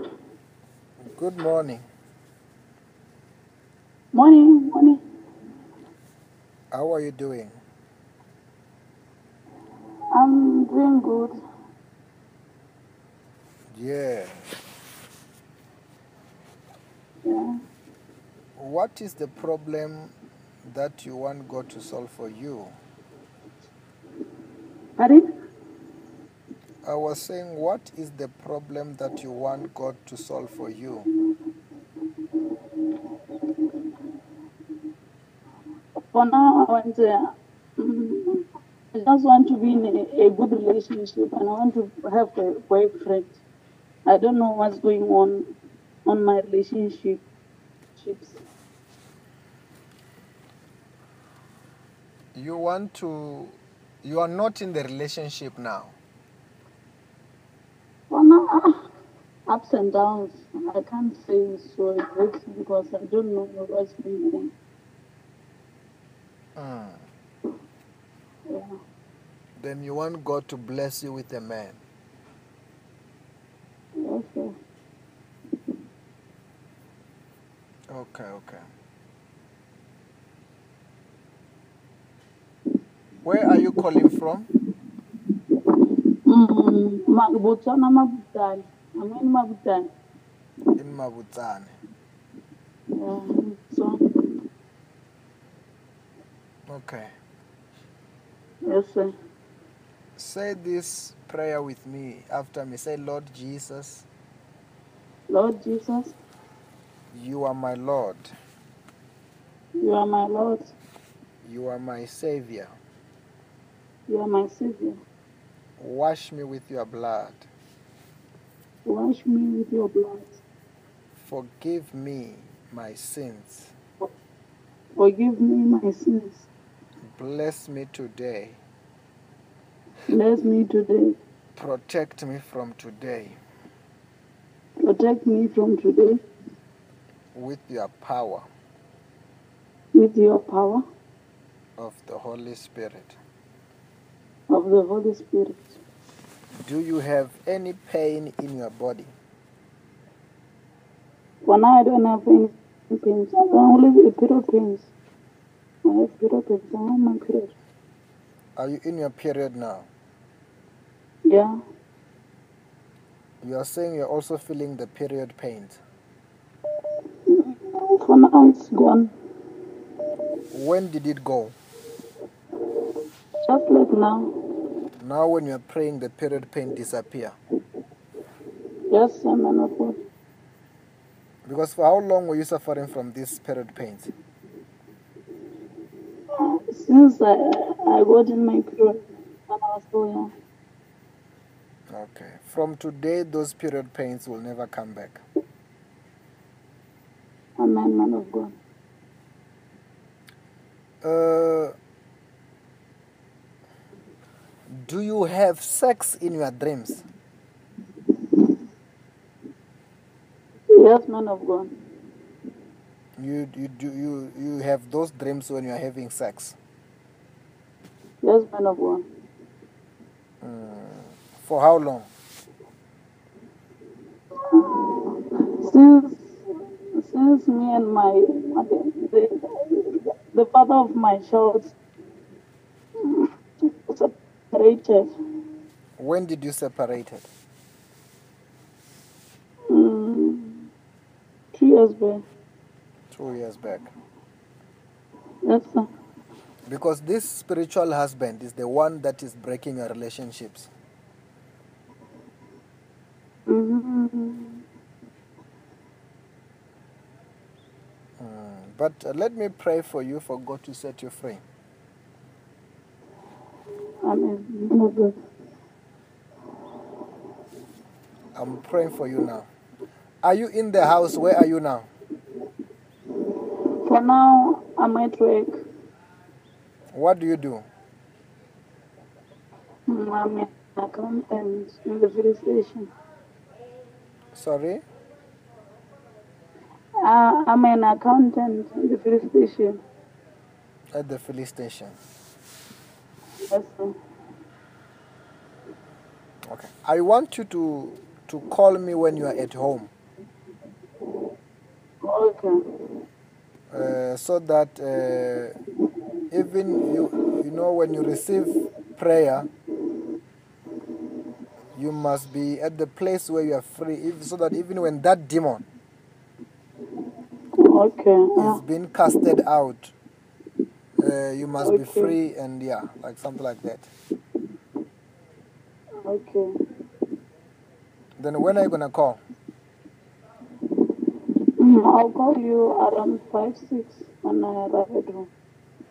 Good morning. Morning, morning. How are you doing? I'm doing good. Yeah. Yeah. What is the problem that you want God to solve for you? Pardon? I was saying, what is the problem that you want God to solve for you? For now, I want to, mm, I just want to be in a, a good relationship and I want to have a boyfriend. I don't know what's going on on my relationship. You want to, you are not in the relationship now. For now, ah, ups and downs. I can't say so exactly because I don't know what's going on. Mm. Yeah. Then you want God to bless you with a man. Okay. Okay, okay. Where are you calling from? Mm, Ma- Botswana, Mabutani. I'm in Mabutani. In Mabutane. Yeah. So, Okay. yes, sir. Say this prayer with me after me. Say, Lord Jesus, Lord Jesus, you are my Lord. you are my Lord, You are my Savior. you are my Savior. Wash me with your blood. Wash me with your blood. Forgive me my sins. Forgive me my sins. Bless me today. Bless me today. Protect me from today Protect me from today with your power with your power of the Holy Spirit. of the Holy Spirit. Do you have any pain in your body? For now, I don't have any pains. I only have period pains. I have period pains. I have my period. Are you in your period now? Yeah, You are saying you're also feeling the period pains. for now, it's gone. When did it go? Just like now. Now, when you're praying, the period pain disappear. Yes, I'm an God. Because for how long were you suffering from these period pains? Since I, I got in my period when I was so young. Okay. From today, those period pains will never come back. I'm a man of God. Uh, do you have sex in your dreams? Yes, man of God. You you do you you have those dreams when you are having sex. Yes, man of God. Hmm. For how long? Since since me and my mother, the, the father of my child separated When did you separate it? mm, two years back. Two years back. Yes, sir. Because this spiritual husband is the one that is breaking your relationships. Mm-hmm. Mm, But uh, let me pray for you for God to set you free. Amen. Man of God. I'm praying for you now. Are you in the house? Where are you now? For now, I'm at work. What do you do? Mm, I'm an accountant in the police station. Sorry? Uh, I'm an accountant in the police station. At the filling station. Yes, sir. Okay. I want you to to call me when you are at home. Okay. uh, so that uh, even you, you know, when you receive prayer, you must be at the place where you are free, if, so that even when that demon Okay. is Ah, being casted out, uh, you must be okay. free and yeah, like something like that. Okay. Then when are you gonna call? Mm, I'll call you around five six when I arrive at home.